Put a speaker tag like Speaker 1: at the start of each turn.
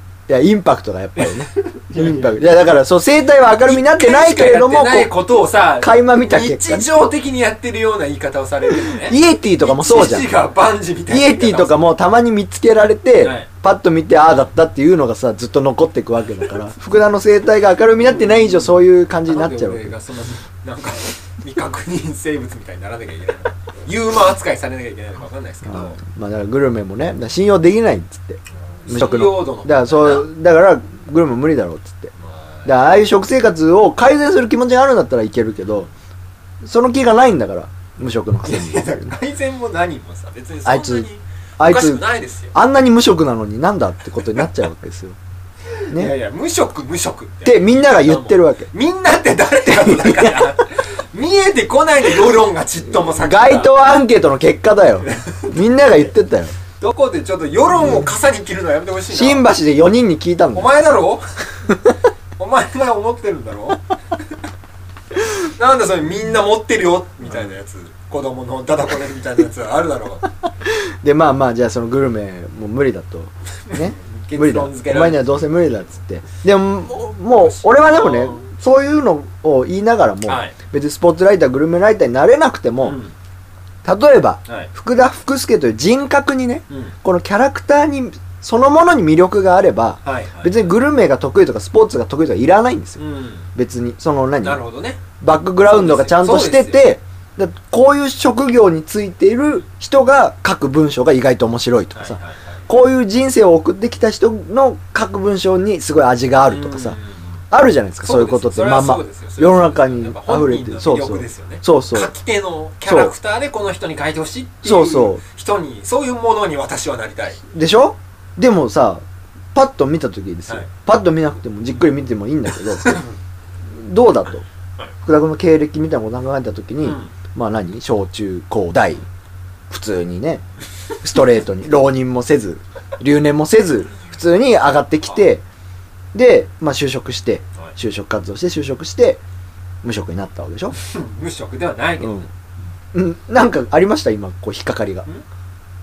Speaker 1: や、インパクトがやっぱり ね。インパクト。いや、だから、そう、生態は明るみになって
Speaker 2: え
Speaker 1: ないけれども、
Speaker 2: や
Speaker 1: こ
Speaker 2: ってないうことをさ
Speaker 1: 垣間見た結果ね
Speaker 2: 日常的にやってるような言い方をされるのね
Speaker 1: イエティとかもそうじゃん
Speaker 2: 一。時が万事みたい
Speaker 1: イ
Speaker 2: な
Speaker 1: エティとかもたまに見つけられて、
Speaker 2: はい
Speaker 1: パッと見てああだったっていうのがさずっと残っていくわけだ から福田の生態が明るみになってない以上そういう感じになっちゃうわ
Speaker 2: な
Speaker 1: け
Speaker 2: んで俺がそんななんか未確認生物みたいにならなきゃいけないのユーマー扱いされなきゃいけないのか分かんないですけど、
Speaker 1: あーまあだからグルメもねだから信用できないっつって無職
Speaker 2: 信用
Speaker 1: の
Speaker 2: 度の
Speaker 1: だからそうだからグルメ無理だろうっつってだからああいう食生活を改善する気持ちがあるんだったらいけるけどその気がないんだから無職のくせに
Speaker 2: いやだから改善も何もさ別にそん
Speaker 1: あ
Speaker 2: ない
Speaker 1: つ
Speaker 2: に
Speaker 1: あ
Speaker 2: お
Speaker 1: い
Speaker 2: かしく
Speaker 1: つ
Speaker 2: ないですよ
Speaker 1: あんなに無職なのになんだってことになっちゃうわけですよ
Speaker 2: いや
Speaker 1: ね
Speaker 2: いや無職無職
Speaker 1: っ
Speaker 2: っ
Speaker 1: てみんなが言ってるわけ
Speaker 2: みんなって誰だよだから見えてこないで世論がちっともさっきから
Speaker 1: 街頭アンケートの結果だよみんなが言ってたよ
Speaker 2: どこでちょっと世論を傘に切るのはやめてほしいな
Speaker 1: 新橋で4人に聞いたんだ
Speaker 2: お
Speaker 1: よ
Speaker 2: 前だろお前が思ってるんだろなんだそれみんな持ってるよみたいなやつ子供のダダこねみたいなやつあるだろ
Speaker 1: でまあまあじゃあそのグルメもう無理だとね
Speaker 2: 結
Speaker 1: 無理だ
Speaker 2: 論
Speaker 1: お
Speaker 2: 付けられる
Speaker 1: 前にはどうせ無理だっつってでももうもう俺はでもねそういうのを言いながらも、
Speaker 2: はい
Speaker 1: 別にスポーツライターグルメライターになれなくても、
Speaker 2: うん
Speaker 1: 例えば
Speaker 2: はい
Speaker 1: 福田福助という人格にね
Speaker 2: うん
Speaker 1: このキャラクターにそのものに魅力があれば
Speaker 2: はいはい
Speaker 1: 別にグルメが得意とかスポーツが得意とかいらないんですよ
Speaker 2: う
Speaker 1: 別にその
Speaker 2: ん
Speaker 1: 何
Speaker 2: なるほどね
Speaker 1: バックグラウンドがちゃんとして
Speaker 2: そうです
Speaker 1: て、だこういう職業についている人が書く文章が意外と面白いとか
Speaker 2: はい
Speaker 1: さ、
Speaker 2: はいはい
Speaker 1: こういう人生を送ってきた人の書く文章にすごい味があるとかさ、
Speaker 2: うん
Speaker 1: あるじゃないですか、そういうことって、
Speaker 2: それ
Speaker 1: ま
Speaker 2: は
Speaker 1: あまあ
Speaker 2: そうですよ、それ
Speaker 1: 世の
Speaker 2: はそうです
Speaker 1: 中
Speaker 2: よ
Speaker 1: に
Speaker 2: やっぱ本
Speaker 1: 溢れ
Speaker 2: 人
Speaker 1: て
Speaker 2: の
Speaker 1: る、そ
Speaker 2: 魅
Speaker 1: うそ
Speaker 2: 力
Speaker 1: う
Speaker 2: ですよね。
Speaker 1: そうそう
Speaker 2: 書き手のキャラクターでこの人に書いてほしいってい
Speaker 1: そうそう
Speaker 2: 人にそういうものに私はなりたい
Speaker 1: でしょでもさ、パッと見た時ですよ、
Speaker 2: はい
Speaker 1: パッと見なくてもじっくり見て もいいんだけど、どうだと、福田君の経歴みたいなことを考えた時に、
Speaker 2: うん
Speaker 1: まあ何小中高大普通にねストレート に浪人もせず留年もせず普通に上がってきてで、まあ、就職して
Speaker 2: はい
Speaker 1: 就職活動して就職して無職になったわけでしょ
Speaker 2: 無職ではないけ
Speaker 1: う
Speaker 2: ど、
Speaker 1: ん、うん、なんかありました今こう引っかかりが